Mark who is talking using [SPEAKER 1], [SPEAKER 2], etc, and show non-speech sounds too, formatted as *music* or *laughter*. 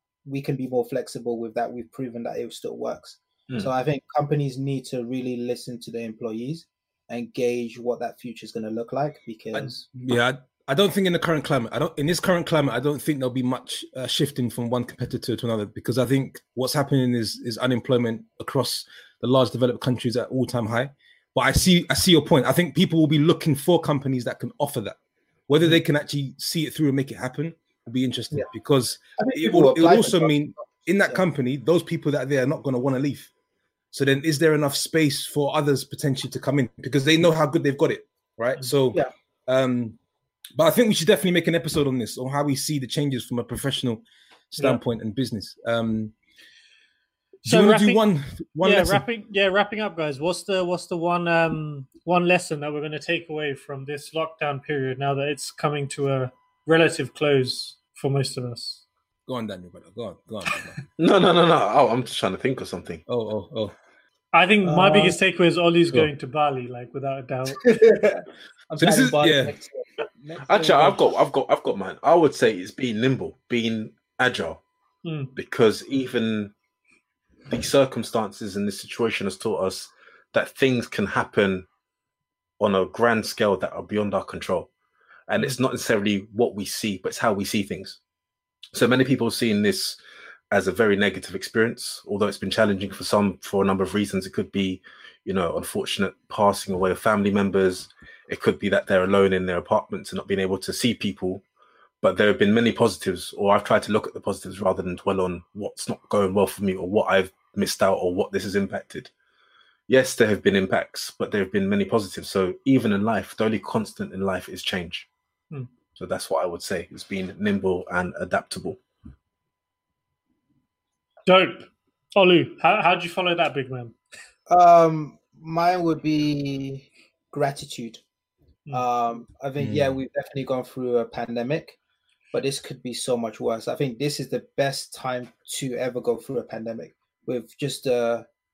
[SPEAKER 1] we can be more flexible with that. We've proven that it still works.
[SPEAKER 2] Mm.
[SPEAKER 1] So I think companies need to really listen to their employees and gauge what that future is going to look like because
[SPEAKER 3] Yeah, I, don't think in the current climate, I don't in this current climate, I don't think there'll be much uh, shifting from one competitor to another because I think what's happening is is unemployment across the large developed countries at all time high. But I see I see your point. I think people will be looking for companies that can offer that. Whether they can actually see it through and make it happen will be interesting
[SPEAKER 1] Yeah.
[SPEAKER 3] because it will, it will also mean in that
[SPEAKER 1] Yeah.
[SPEAKER 3] company, those people that are there are not going to want to leave. So then, is there enough space for others potentially to come in because they know how good they've got it, right? So,
[SPEAKER 1] Yeah.
[SPEAKER 3] um, but I think we should definitely make an episode on this on how we see the changes from a professional standpoint and business. Um, do
[SPEAKER 4] So
[SPEAKER 3] you want to
[SPEAKER 4] wrapping-
[SPEAKER 3] do one one
[SPEAKER 4] yeah,
[SPEAKER 3] lesson?
[SPEAKER 4] wrapping yeah, wrapping up, guys. What's the what's the one um one lesson that we're going to take away from this lockdown period now that it's coming to a relative close for most of us?
[SPEAKER 3] Go on, Daniel, brother. Go on, go on. *laughs*
[SPEAKER 2] No, no, no, no. Oh, I'm just trying to think of something.
[SPEAKER 3] Oh, oh, oh.
[SPEAKER 4] I think my
[SPEAKER 1] Uh,
[SPEAKER 4] biggest takeaway is Ollie's
[SPEAKER 3] sure.
[SPEAKER 4] going to Bali, like without a doubt. *laughs* *laughs*
[SPEAKER 1] I'm
[SPEAKER 3] So this is-
[SPEAKER 1] Bali
[SPEAKER 3] yeah.
[SPEAKER 1] Next year. Next
[SPEAKER 2] Actually. I've got, I've got, I've got mine. I would say it's being nimble, being agile,
[SPEAKER 4] Mm.
[SPEAKER 2] because even the circumstances in this situation has taught us that things can happen on a grand scale that are beyond our control, and it's not necessarily what we see, but it's how we see things. So many people have seen this as a very negative experience, although it's been challenging for some for a number of reasons. It could be, you know, unfortunate passing away of family members. It could be that they're alone in their apartments and not being able to see people. But there have been many positives, or I've tried to look at the positives rather than dwell on what's not going well for me or what I've missed out or what this has impacted. Yes, there have been impacts, but there have been many positives. So even in life, the only constant in life is change.
[SPEAKER 4] Hmm.
[SPEAKER 2] So that's what I would say is being nimble and adaptable.
[SPEAKER 4] Dope. Olu, how how'd you follow that, big man?
[SPEAKER 1] Um, mine would be gratitude.
[SPEAKER 4] Mm.
[SPEAKER 1] Um, I think yeah, we've definitely gone through a pandemic, but this could be so much worse. I think this is the best time to ever go through a pandemic with just the